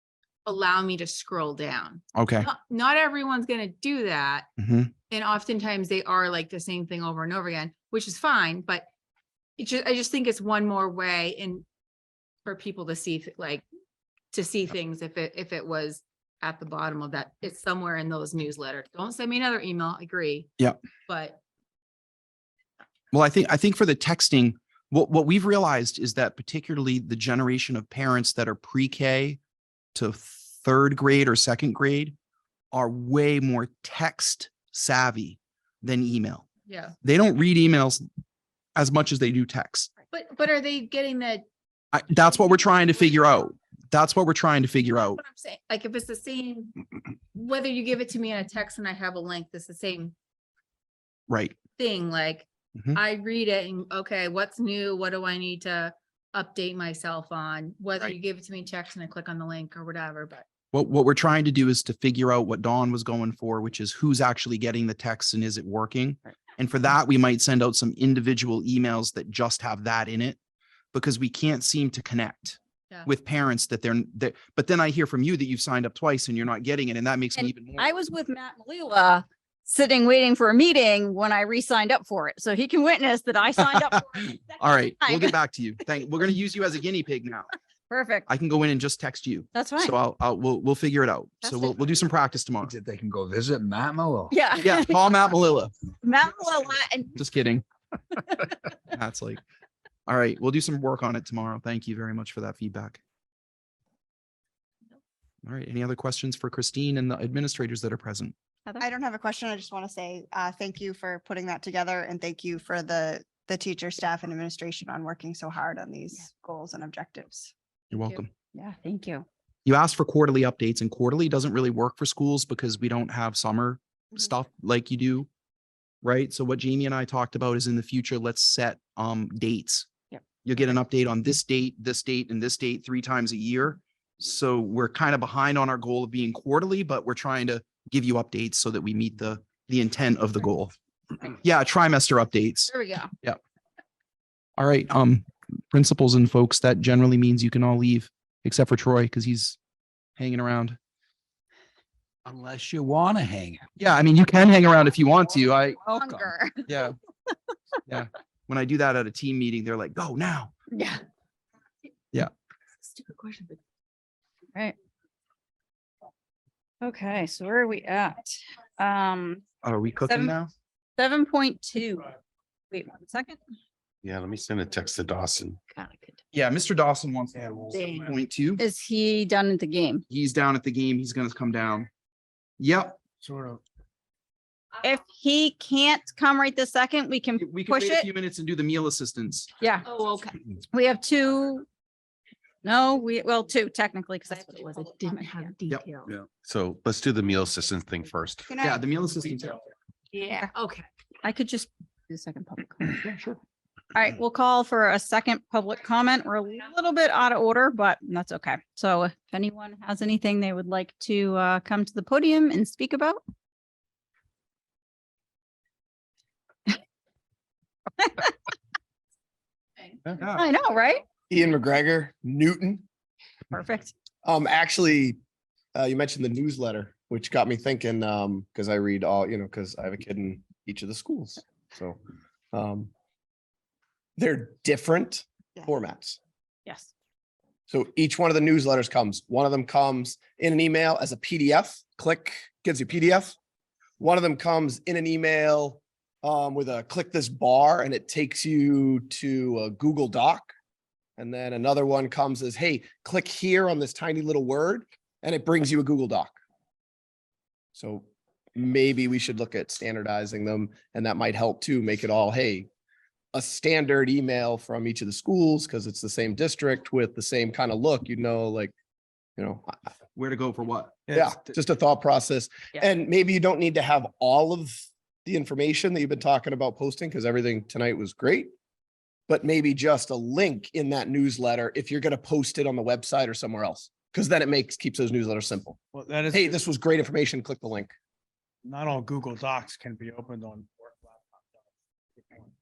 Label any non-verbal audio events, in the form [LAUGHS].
allow me to scroll down. Okay. Not- Not everyone's gonna do that. Mhm. And oftentimes they are like the same thing over and over again, which is fine, but it just, I just think it's one more way in for people to see, th- like, to see things if it, if it was at the bottom of that, it's somewhere in those newsletters. Don't send me another email, I agree. Yep. But Well, I think, I think for the texting, what, what we've realized is that particularly the generation of parents that are pre-K to third grade or second grade are way more text savvy than email. yeah, They don't read emails as much as they do text. but, but are they getting the, I, that's what we're trying to figure out. That's what we're trying to figure out. what I'm saying, like, if it's the same, whether you give it to me in a text and I have a link, it's the same Right. thing, like Mhm. I read it and, okay, what's new? What do I need to update myself on? Whether Right. you give it to me in text and I click on the link or whatever, but What, what we're trying to do is to figure out what Dawn was going for, which is who's actually getting the text and is it working? Right. And for that, we might send out some individual emails that just have that in it because we can't seem to connect Yeah. with parents that they're, that, but then I hear from you that you've signed up twice and you're not getting it. And that makes me And even more. I was with Matt Malila, uh, sitting, waiting for a meeting when I re-signed up for it. So he can witness that I signed up. for [LAUGHS] it. the [LAUGHS] All right, we'll time. get [LAUGHS] back to you. Thank, we're going to use you as a guinea pig now. Perfect. I can go in and just text you. That's fine. So I'll, I'll, we'll, we'll figure it out. That's So we'll, different. we'll do some practice tomorrow. that they can go visit Matt Malone. Yeah. [LAUGHS] Yeah, Paul Matt Malilla. Matt Malila and Just kidding. [LAUGHS] That's like, all right, we'll do some work on it tomorrow. Thank you very much for that feedback. All right, any other questions for Christine and the administrators that are present? I don't have a question. I just want to say, uh, thank you for putting that together and thank you for the, the teacher, staff and administration on working so hard on these goals and objectives. You're Thank you. welcome. yeah, thank you. You asked for quarterly updates and quarterly doesn't really work for schools because we don't have summer Mhm. stuff like you do. Right? So what Jamie and I talked about is in the future, let's set um dates. Yep. You'll get an update on this date, this date, and this date three times a year. So we're kind of behind on our goal of being quarterly, but we're trying to give you updates so that we meet the the intent of the goal. Yeah, trimester updates. there we go. All right, um, principals and folks, that generally means you can all leave except for Troy because he's hanging around. Unless you want to hang. out. Yeah, I mean, you can hang around if you want to. [LAUGHS] I, Welcome. Hunger. yeah. Yeah. When I do that at a team meeting, they're like, go now. Yeah. Stupid question, but Right. Okay, so where are we at? Um, Are we Seven- cooking now? seven point two. Wait one second. Yeah, let me send a text to Dawson. Yeah, Mr. Dawson wants Yeah, we'll- Dang. point two. Is he done at the game? He's down at the game. He's gonna come down. Yep. Sort of. If he can't come right this second, we can, We can Push wait a it. few minutes and do the meal assistance. yeah. Oh, okay. We have two. No, we, well, two technically, because That's what it was. It didn't have Yep. detail. Yeah. So let's do the meal assistance thing first. Good Yeah, night. the meal assistance. Yeah, okay. I could just do a second public. comment. All right, we'll call for a second public comment. We're a little bit out of order, but that's okay. So if anyone has anything they would like to uh, come to the podium and speak about. [LAUGHS] I know, right? Ian McGregor, Newton. Perfect. Um, actually, uh, you mentioned the newsletter, which got me thinking, um, because I read all, you know, because I have a kid in each of the schools. So, um, they're different Yeah. formats. Yes. So each one of the newsletters comes, one of them comes in an email as a PDF, click, gives you PDF. One of them comes in an email um, with a click this bar and it takes you to a Google Doc. And then another one comes as, hey, click here on this tiny little word and it brings you a Google Doc. So maybe we should look at standardizing them and that might help too, make it all, hey, a standard email from each of the schools because it's the same district with the same kind of look, you know, like, you know, I- I- Where to go for what? yeah, just a thought process. Yeah. And maybe you don't need to have all of the information that you've been talking about posting because everything tonight was great. But maybe just a link in that newsletter if you're going to post it on the website or somewhere else, because then it makes, keeps those newsletters simple. Well, that Hey, is, this was great information. Click the link. not all Google Docs can be opened on. work laptop.